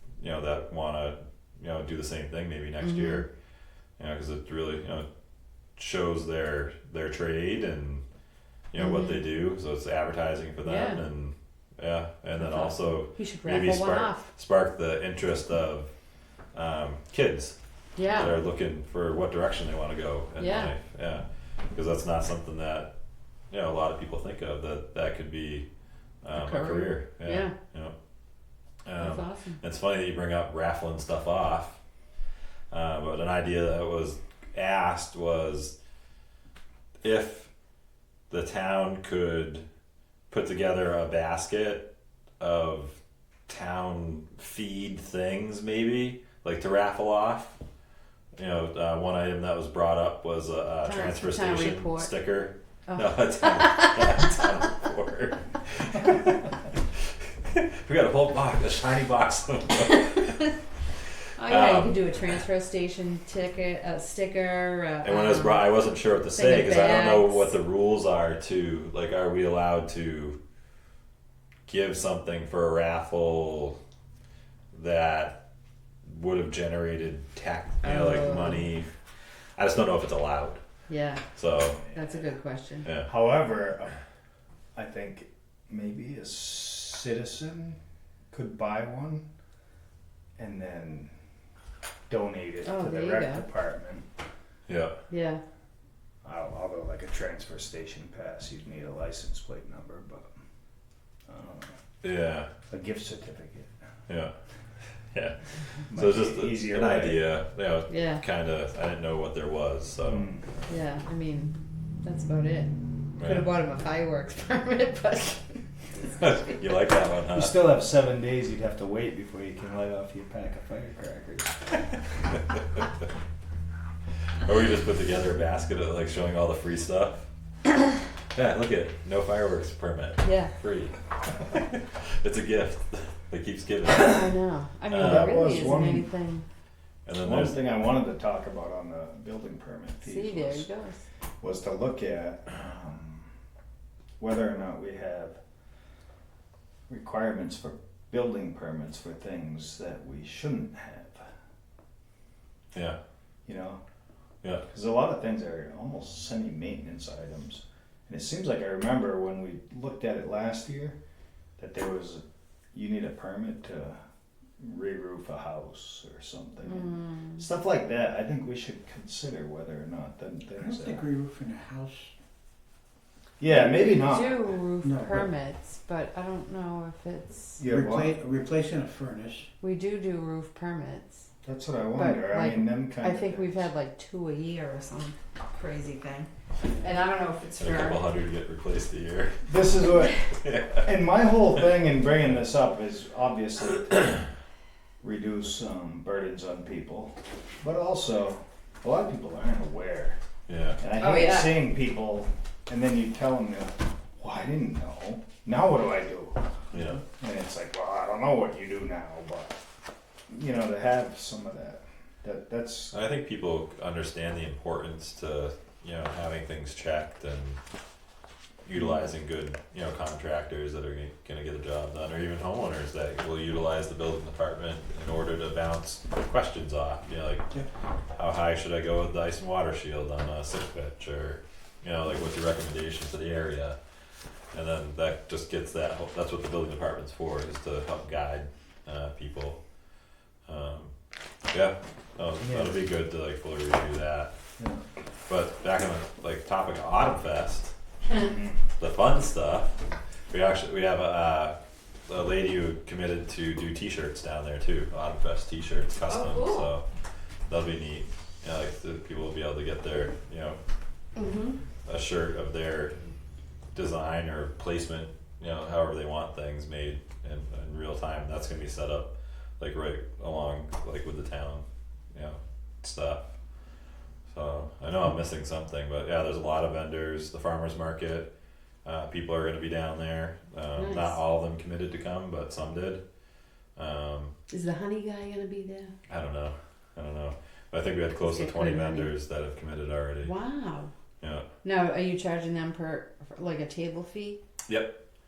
you know, that wanna, you know, do the same thing maybe next Mhm. year. You know, cause it really, you know, shows their, their trade and, you know, what Mhm. they do, so it's advertising for them Yeah. and, yeah, and then That's awesome. also We should Maybe raffle one spark- off. spark the interest of, um, kids that Yeah. are looking for what direction they want to go in Yeah. life. Yeah, because that's not something that you know a lot of people think of that that could be um, a A career. career. Yeah. You know. That's Um, awesome. it's funny that you bring up raffling stuff off, uh, but an idea that was asked was if the town could put together a basket of town feed things, maybe like to raffle off. You know, uh, one item that was brought up was a, uh Town- transfer town station report. sticker. Oh. No, a town, a town report. we got a whole box, a shiny box. of them. Oh yeah, um, you could do a transfer station ticket, a sticker. A, And when I was um, brought, I wasn't sure what to Send say it because I don't know back. what the rules are to like. Are we allowed to give something for a raffle that would have generated tax, you know, Oh. like money? I just don't know if it's allowed. Yeah, So that's a good question. yeah, However, I think maybe a citizen could buy one and then donate it Oh, to there the you rec go. department. yeah, Yeah. Al- Although, like a transfer station pass, you'd need a license plate number, but I don't know. yeah, a gift certificate. yeah, yeah. might So it's be just an easier an way. idea. Yeah, Yeah. kind of. I didn't know what there was, so. Mm. Yeah. I mean, that's about it. Could yeah. have bought him a fireworks permit, but you like that one, huh? You still have seven days you'd have to wait before you can light off your pack of firecrackers. Or we just put together a basket of like showing all the free stuff. yeah, look at no fireworks permit, yeah, free. it's a gift that keeps giving. I know. I mean, Uh, there that was really isn't one- anything. And then One there's thing I wanted to talk about on the building permit See, fees there was he goes. was to look at um, whether or not we have requirements for building permits for things that we shouldn't have, yeah, you know? Yeah. Because a lot of things are almost semi-maintenance items. And it seems like I remember when we looked at it last year, that there was, you need a permit to re-roof a house or something. Mm. Stuff like that, I think we should consider whether or not them I don't things think are. re-roofing a house. Yeah, maybe We not. Do roof No, but- permits, but I don't know if it's. Yeah, well- Repla- Replacing a furnace. We do do roof permits. That's what I wonder. I like, mean, them kind I of think we've things. had like two a year or some crazy thing, and I don't know if it's and a couple for. hundred get replaced a year. This is what, and my whole thing in bringing this up is obviously to reduce um, burdens on people, but also a lot of people aren't aware, Yeah, and I hate Oh, yeah. seeing people, and then you tell them, "Well, I didn't know. Now what do I do?" yeah, And it's like, "Well, I don't know what you do now," but you know, to have some of that, that that's and I think people understand the importance to you know having things checked and utilizing good you know contractors that are g- gonna get the job done, or even homeowners that will utilize the building department in order to bounce questions off. You know, like Yeah. how high should I go with the ice and water shield on a six pitch, or you know, like what's your recommendation for the area? And then that just gets that. whole- That's what the building department's for, is to help guide uh, people. Um, yeah, no, Yeah. that'll be good to like fully review that. you know, But back on the like topic of Autumn Fest, Hmm. mhm. the fun stuff. We actually we have a, uh, a lady who committed to do T-shirts down there too, Autumn Fest T-shirts, custom. cool. So that'll be neat. You know, like the people will be able to get their you know Mm-hmm. a shirt of their design or placement, you know, however they want things made in, in real time. That's gonna be set up like right along like with the town, you know, stuff. So I know I'm missing something, but yeah, there's a lot of vendors. The farmers market, uh, people are gonna be down there. Um, Not Nice. all of them committed to come, but some did. Um, Is the honey guy gonna be there? I don't know. I don't know. But I think we had close to Get twenty pretty many. vendors that have committed already. Wow. Yeah. Now, are you charging them per for like a table fee? Yep.